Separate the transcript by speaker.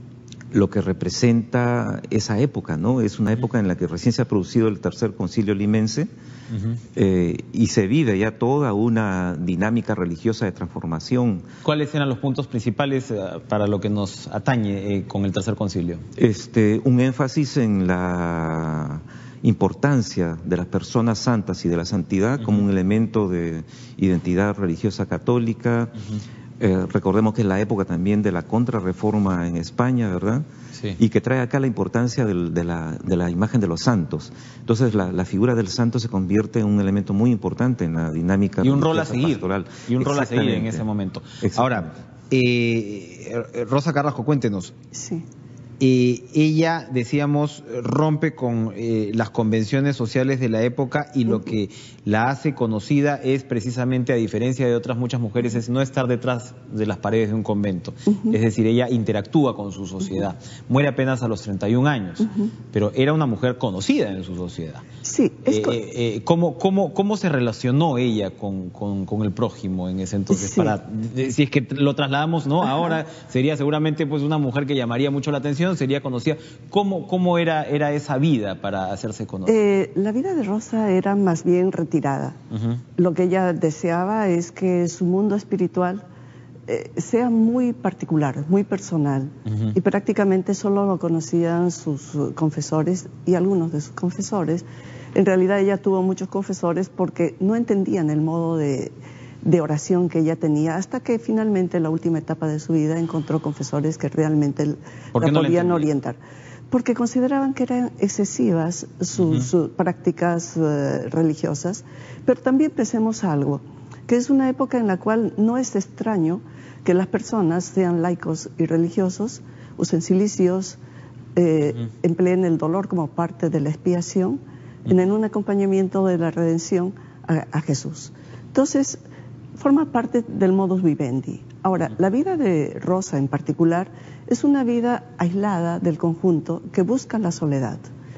Speaker 1: lo que representa esa época, ¿no? Es una época en la que recién se ha producido el tercer concilio limense eh, y se vive ya toda una dinámica religiosa de transformación.
Speaker 2: ¿Cuáles eran los puntos principales eh, para lo que nos atañe eh, con el tercer concilio?
Speaker 1: Este, un énfasis en la importancia de las personas santas y de la santidad como un elemento de identidad religiosa católica. Eh, recordemos que es la época también de la contrarreforma en España, ¿verdad? Sí. Y que trae acá la importancia de, la, de, la, imagen de los santos. Entonces la, figura del santo se convierte en un elemento muy importante en la dinámica
Speaker 2: y un rol a seguir y un rol a seguir en ese momento. Ahora, eh, Rosa Carrasco, cuéntenos.
Speaker 3: Sí.
Speaker 2: Eh, ella, decíamos, rompe con eh, las convenciones sociales de la época y lo que la hace conocida es precisamente, a diferencia de otras muchas mujeres, es no estar detrás de las paredes de un convento. Es decir, ella interactúa con su sociedad. Muere apenas a los 31 años, pero era una mujer conocida en su sociedad.
Speaker 3: Sí.
Speaker 2: Eh, ¿cómo, cómo, cómo, se relacionó ella con, con, el prójimo en ese entonces? Para, si es que lo trasladamos, ¿no? Ahora sería seguramente pues una mujer que llamaría mucho la atención sería conocida. ¿Cómo, cómo era, era esa vida para hacerse conocida?
Speaker 3: Eh, la vida de Rosa era más bien retirada. Lo que ella deseaba es que su mundo espiritual eh, sea muy particular, muy personal. Y prácticamente solo lo conocían sus confesores y algunos de sus confesores. En realidad ella tuvo muchos confesores porque no entendían el modo de de oración que ella tenía, hasta que finalmente en la última etapa de su vida encontró confesores que realmente la podían orientar. Porque consideraban que eran excesivas sus, prácticas eh, religiosas, pero también pensemos algo, que es una época en la cual no es extraño que las personas sean laicos y religiosos, usen silicios, eh, empleen el dolor como parte de la expiación, en un acompañamiento de la redención a, a Jesús. Entonces, forma parte del modus vivendi. Ahora, la vida de Rosa en particular es una vida aislada del conjunto que busca la soledad.